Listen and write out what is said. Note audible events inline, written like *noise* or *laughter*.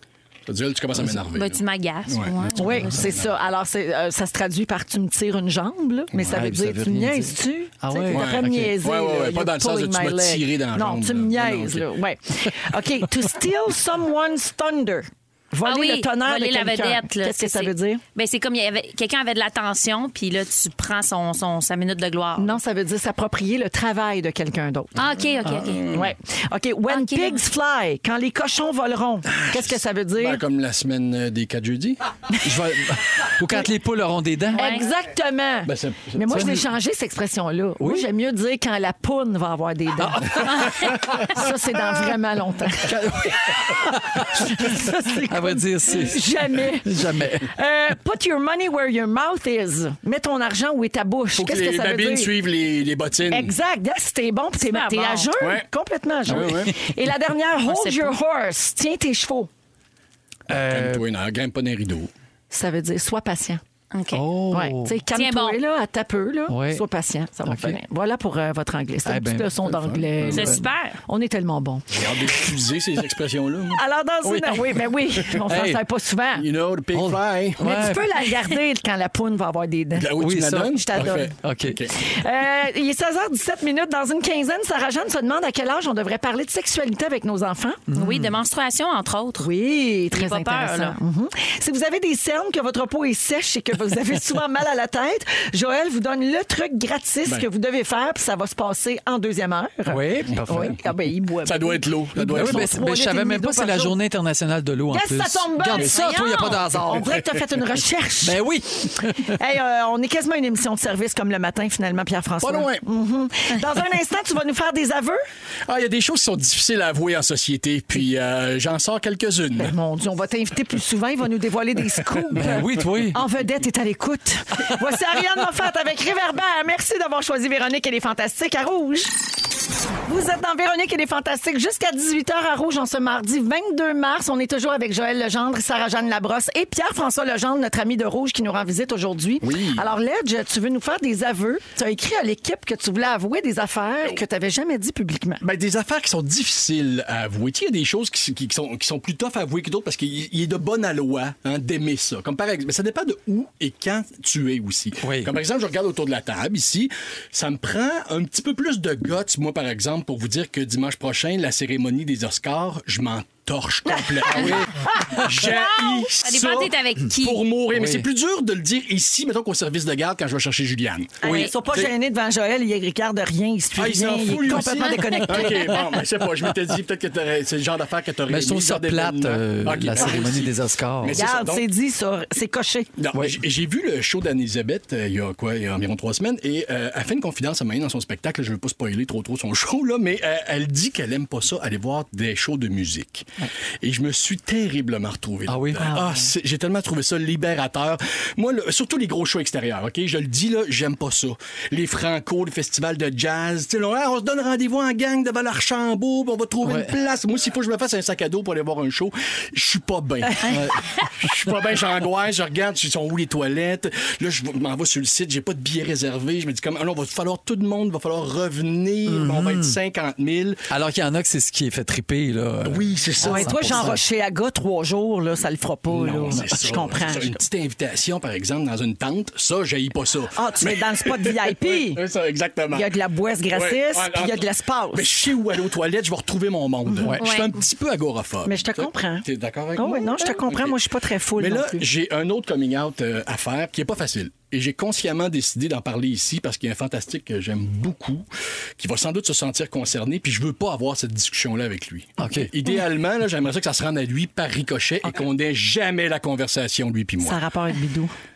T'as dit, elle, tu commences à m'énerver. Ben, là. tu m'agaces, Ouais. moi. Oui, c'est ça. Alors, c'est, euh, ça se traduit par tu me tires une jambe, là, mais ça Ouais, veut ça dire veut tu me rien niaises-tu? Ah Tu sais, ouais. t'es en train de Ouais, ok. niaiser, Ouais, ouais, là. ouais, pas You're dans le sens de pulling tu my m'as leg. tiré dans la Non, jambe, tu là. me niaises, Ah, là. Ouais. OK. To steal someone's thunder. Voler Ah oui, le tonnerre voler de la quelqu'un. vedette. là, Qu'est-ce c'est- que ça veut dire? Ben, c'est comme il y avait, quelqu'un avait de l'attention, puis là, tu prends son, son, sa minute de gloire. Non, ça veut dire s'approprier le travail de quelqu'un d'autre. Ah, OK, OK, OK. Hmm. Ouais. OK. When Ok. pigs fly, quand les cochons voleront, qu'est-ce que ça veut dire? Ah, Ben, comme la semaine euh, des 4 jeudis. Ah. *laughs* Je vais- Ou quand les poules auront des dents. Ouais. Exactement. Ben, c'est- c'est- Mais moi, ça, je l'ai c'est- changé, cette expression-là. Moi, j'aime mieux dire quand la poune va avoir des dents. Ah. ça, c'est dans vraiment longtemps. *laughs* ça, c'est Elle va dire c'est. jamais. Jamais. Euh, put your money where your mouth is. Mets ton argent où est ta bouche. Faut que Qu'est-ce les que ça veut babines dire? suivent les, les bottines. Exact. Yes, si t'es bon, puis t'es pas t'es à bon. jeun. Ouais. Complètement à jeun. Ouais, ouais. Et la dernière, hold sait your horse. Tiens tes chevaux. Euh. Calme-toi, non, grimpe pas dans les rideaux. Ça veut dire sois patient. OK. Oh. Ouais, tu sais, calme-toi, Tiens bon. là, à ta peu, là. Ouais. Sois patient, ça va Ok. finir. Voilà pour euh, votre anglais. C'est Eh une petite ben, leçon d'anglais. C'est là. super. On est tellement bon. Regarde d'utiliser ces expressions-là. moi. Alors, dans une. Oui, ben oui, on s'en Hey. sert pas souvent. You know, the pig Oh. fly. Mais Ouais. tu peux la garder quand la poune va avoir des dents. Ah oui, Oui, tu me la ça, donnes? je te la Parfait. donne. OK. OK. Euh, il est 16h17 minutes. Dans une quinzaine, Sarah Jeanne se demande à quel âge on devrait parler de sexualité avec nos enfants. Oui, de menstruation, entre autres. Oui, très pas peur, intéressant. là. Mhm. Si vous avez des cernes, que votre peau est sèche et que vous *laughs* avez souvent mal à la tête, Joël vous donne le truc gratis Ben. que vous devez faire, puis ça va se passer en deuxième heure. Oui, parfait. Oui. Ah ben, il boit. Ça doit être l'eau. Ça doit Ah être oui, l'eau. ben, c'est- ben, je savais même pas que c'est la journée internationale de l'eau en Qu'est-ce plus. que ça tombe bien? Regarde ça, toi, il n'y a pas d'hasard. On dirait que tu as fait une recherche. Ben oui. *laughs* Hey, euh, on est quasiment une émission de service comme le matin, finalement, Pierre-François. Pas loin. Mhm. Dans un instant, tu vas nous faire des aveux. Ah, il y a des choses qui sont difficiles à avouer en société, puis euh, j'en sors quelques-unes. Ben, Mon Dieu, on va t'inviter plus souvent. Il va nous dévoiler *laughs* des scoops. Ben oui, toi. En vedette est à l'écoute. Voici Ariane Moffat avec Réverbère. Merci d'avoir choisi Véronique et les Fantastiques à Rouge. Vous êtes dans Véronique et les Fantastiques jusqu'à 18h à Rouge en ce mardi 22 mars. On est toujours avec Joël Legendre, Sarah-Jeanne Labrosse et Pierre-François Legendre, notre ami de Rouge qui nous rend visite aujourd'hui. Oui. Alors, Ledge, tu veux nous faire des aveux. Tu as écrit à l'équipe que tu voulais avouer des affaires que tu n'avais jamais dit publiquement. Ben, des affaires qui sont difficiles à avouer. Tu sais, Il y a des choses qui, qui- qui sont, qui sont plus tough à avouer que d'autres parce qu'il il est de bonne loi hein, d'aimer ça. Comme par exemple, mais ça dépend de où et quand tu es aussi. Oui. Comme par exemple, je regarde autour de la table ici, ça me prend un petit peu plus de guts, moi par exemple, pour vous dire que dimanche prochain, la cérémonie des Oscars, je m'en torche complètement. *laughs* J'ai Ah Ça dépend t'es avec qui. Pour mourir. Mais Oui. c'est plus dur de le dire ici, mettons qu'au service de garde quand je vais chercher Juliane. Ils sont pas gênés devant Joël. Il regarde rien. Il se Ah, il s'en rien. fout, il est lui complètement aussi. déconnecté. OK, bon, ben, je sais pas. Je m'étais dit peut-être que t'aurais- c'est le genre d'affaire que t'aurais Mais je trouve aimé, ça le genre plate, euh, d'événement. OK, la ben, cérémonie merci. des Oscars. *laughs* Mais c'est ça, Regarde, donc- c'est dit, ça. C'est coché. non, j'ai- J'ai vu le show d'Anne-Elisabeth euh, il y a quoi, il y a environ trois semaines, et euh, elle fait une confidence à Maïn dans son spectacle. Je ne veux pas spoiler trop trop son *laughs* show, là, mais euh, elle dit qu'elle aime pas ça, aller voir des shows de musique. Et je me suis terriblement retrouvé. Ah oui? là-dedans. Ah, c'est- j'ai tellement trouvé ça libérateur. Moi, le- surtout les gros shows extérieurs, OK? Je le dis, là, j'aime pas ça. Les Franco, les festivals de jazz, tu sais, là, Ah, on se donne rendez-vous en gang devant l'Archambault, puis on va trouver Ouais. une place. Moi, s'il faut que je me fasse un sac à dos pour aller voir un show, je suis pas *laughs* bien. Je suis pas bien, j'angoisse, je regarde, ils sont où les toilettes. Là, je m'en vais sur le site, j'ai pas de billets réservés. Je me dis comme, ah non, va falloir tout le monde, va falloir revenir, Mm-hmm. on va être 50 000. Alors qu'il y en a que c'est ce qui est fait triper, là. Oui, c'est ça. Ouais, toi, 100%. Jean Rochelaga, trois jours, là, ça le fera pas. Non, là. Ah, c'est ça. Je comprends. C'est ça. Une petite invitation, par exemple, dans une tente, ça, j'haïs pas ça. Ah, tu Mais- es dans le spot VIP. *laughs* Oui, ça, exactement. Il y a de la boisse gratis, Ouais, ouais, puis il y a de l'espace. Mais je sais où aller aux toilettes, je vais retrouver mon monde. Je suis un petit peu agoraphobe. Mais je te comprends. T'es d'accord avec Ah moi? oui, non, je te comprends. Ok. Moi, je suis pas très full Mais non là, plus. j'ai un autre coming out euh, à faire qui est pas facile. Et j'ai consciemment décidé d'en parler ici parce qu'il y a un fantastique que j'aime beaucoup qui va sans doute se sentir concerné, puis je veux pas avoir cette discussion-là avec lui. OK. Idéalement, là, j'aimerais ça que ça se rende à lui par ricochet et qu'on n'ait jamais la conversation, lui puis moi. Ça a rapport avec Bidou.